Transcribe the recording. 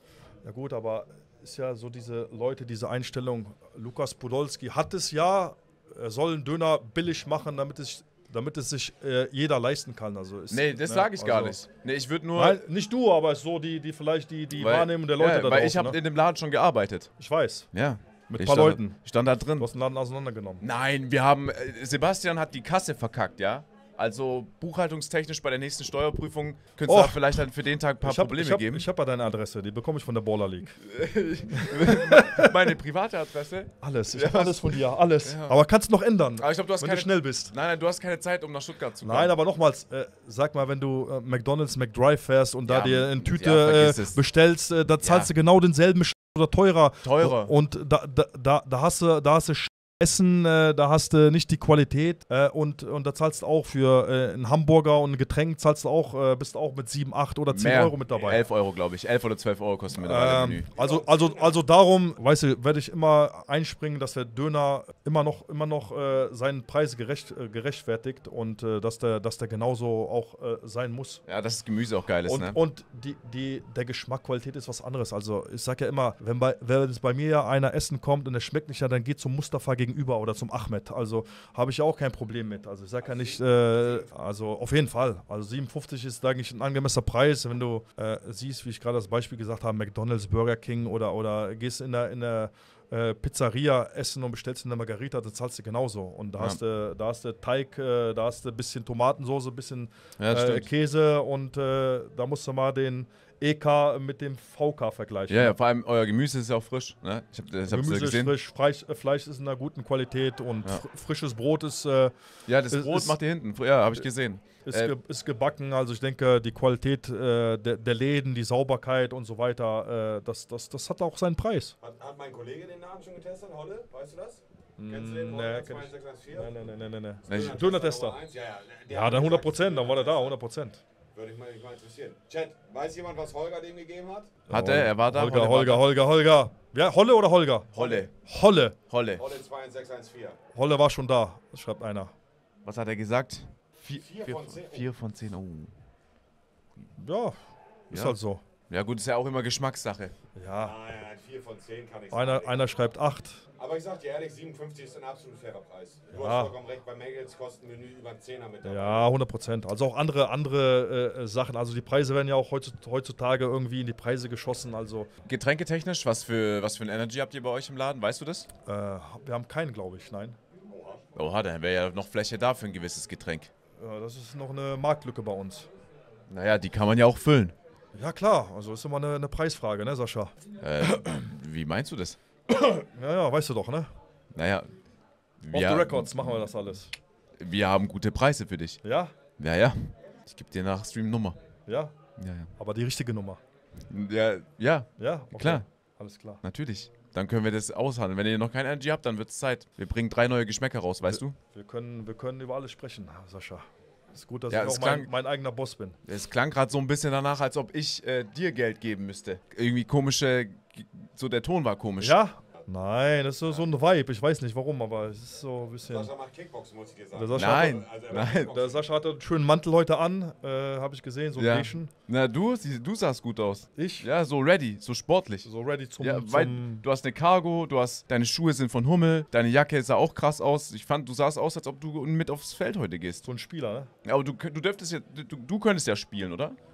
Ja gut, aber ist ja so diese Leute, diese Einstellung. Lukas Podolski hat es ja, er soll einen Döner billig machen, damit es, damit es sich äh, jeder leisten kann. Also ist, Nee, das ne, sage ich gar also- nicht. Nee, ich würde nur. Nein, nicht du, aber es ist so die, die vielleicht die, die Weil- Wahrnehmung der Leute ja, da Weil draußen. ich habe ne? in dem Laden schon gearbeitet. Ich weiß. Ja. Mit ein paar stand Leuten. Ich stand da drin. Du hast den Laden auseinandergenommen. Nein, wir haben. äh, Sebastian hat die Kasse verkackt, ja? Also buchhaltungstechnisch bei der nächsten Steuerprüfung könnte es Och. da vielleicht dann für den Tag ein paar hab, Probleme ich hab, geben. Ich habe ja deine Adresse, die bekomme ich von der Baller League. Meine private Adresse? Alles, ich Ja. habe alles von dir, alles. Ja. Aber kannst noch ändern, Aber ich glaube, du hast wenn keine, du schnell bist. Nein, nein, du hast keine Zeit, um nach Stuttgart zu kommen. Nein, aber nochmals, äh, sag mal, wenn du äh, McDonalds, McDrive fährst und da Ja, dir eine Tüte äh, bestellst, äh, da zahlst du genau denselben Sch oder teurer. Teurer. Und da, da, da, da hast du, da hast du Sch Essen, äh, da hast du nicht die Qualität äh, und, und da zahlst du auch für äh, einen Hamburger und ein Getränk zahlst du auch, äh, bist du auch mit 7, 8 oder 10 Mehr. Euro mit dabei. 11 Euro, glaube ich. 11 oder 12 Euro kosten mittlerweile Ähm, Menü. also, also, also darum, weißt du, werde ich immer einspringen, dass der Döner immer noch, immer noch äh, seinen Preis gerecht, äh, gerechtfertigt und dass, der, dass der genauso auch sein muss. Ja, dass das Gemüse auch geil ist, Und, ne? und die, die, der Geschmack, Qualität ist was anderes. Also ich sage ja immer, wenn, bei, wenn jetzt bei mir ja einer essen kommt und der schmeckt nicht, ja, dann geht zum Mustafa gegenüber oder zum Ahmed. Also habe ich auch kein Problem mit. Also ich sage ja nicht, äh, also auf jeden Fall. Also 57 ist eigentlich ein angemessener Preis. Wenn du äh, siehst, wie ich gerade das Beispiel gesagt habe, McDonalds, Burger King oder, oder gehst in der, in der äh, Pizzeria essen und bestellst eine Margarita, dann zahlst du genauso. Und da Ja. hast du, da hast du Teig, äh, da hast du ein bisschen Tomatensauce, ein bisschen Ja, äh. Käse und äh, da musst du mal den EK mit dem VK vergleichen. Ja, ja, vor allem euer Gemüse ist ja auch frisch, ne? Ich habe das Gemüse ist frisch, Fleisch, äh, Fleisch ist in einer guten Qualität und frisches Brot ist. Ja, das ist, Brot ist, macht ihr hinten. Ja, habe ich gesehen. Ist, Äh, ge ist gebacken, also ich denke, die Qualität äh, der, der Läden, die Sauberkeit und so weiter, äh, das, das, das hat auch seinen Preis. Hat, hat mein Kollege den Namen schon getestet, Holle? Weißt du das? Kennst du Mm, den? nee, Holle kenn ich- 2614? Nein, nein, nein, nein, nein. Nee, ich-. Nummer eins? Ja, ja, der Ja, dann 100 gesagt, Prozent, dann war er da, 100 Prozent. Würde ich mal, mich mal interessieren. Chat, weiß jemand, was Holger dem gegeben hat? Hat er, er war da. Holger, Holger. Holger, Holger. Ja, Holle oder Holger? Holle. Holle. Holle. Holle 21614. Holle war schon da, schreibt einer. Was hat er gesagt? Vier, von zehn. 4 von 10. Oh. Ja, ist Ja. halt so. Ja, gut, ist ja auch immer Geschmackssache. Ja, Nein, nein, 4 von 10 kann ich einer, sagen. einer schreibt 8. Aber ich sag dir ehrlich, 57 ist ein absolut fairer Preis. Du Ja. hast vollkommen recht, bei Mangels kostet ein Menü über einen Zehner mit dabei. Ja, 100 Prozent. Also auch andere, andere äh, Sachen. Also die Preise werden ja auch heutzu- heutzutage irgendwie in die Preise geschossen. Also Getränketechnisch, was für, was für ein Energy habt ihr bei euch im Laden? Weißt du das? äh, wir haben keinen, glaube ich, nein. Oha, dann wäre ja noch Fläche da für ein gewisses Getränk. Ja, das ist noch eine Marktlücke bei uns. Naja, die kann man ja auch füllen. Ja, klar. Also ist immer eine, eine Preisfrage, ne, Sascha? Äh, wie meinst du das? Ja, ja, weißt du doch, ne? Naja. Off wir- the records machen wir das alles. Wir haben gute Preise für dich. Ja? Ja, ja. Ich gebe dir nach Stream Nummer. Ja? Ja, ja. Aber die richtige Nummer. Ja, ja. Ja, okay. Klar. Alles klar. Natürlich. Dann können wir das aushandeln. Wenn ihr noch kein Energy habt, dann wird es Zeit. Wir bringen drei neue Geschmäcker raus, weißt du? Wir können, wir können über alles sprechen, Sascha. Ist gut, dass Ja, ich auch mein, klang- mein eigener Boss bin. Es klang gerade so ein bisschen danach, als ob ich äh, dir Geld geben müsste. Irgendwie komische, so der Ton war komisch. Ja? Nein, das ist so, ein Vibe. Ich weiß nicht warum, aber es ist so ein bisschen. Sascha macht Kickboxen, muss ich dir sagen. Der Sascha Nein, hat, Also, nein. Der Sascha hatte einen schönen Mantel heute an, äh, habe ich gesehen, so ein Ja. beigen. Na, du, du sahst gut aus. Ich? Ja, so ready, so sportlich. So ready zum, Ja, weil zum du hast eine Cargo, du hast deine Schuhe sind von Hummel, deine Jacke sah auch krass aus. Ich fand, du sahst aus, als ob du mit aufs Feld heute gehst. so ein Spieler, ne? Ja, Aber du, du dürftest ja, du, du könntest ja spielen, oder?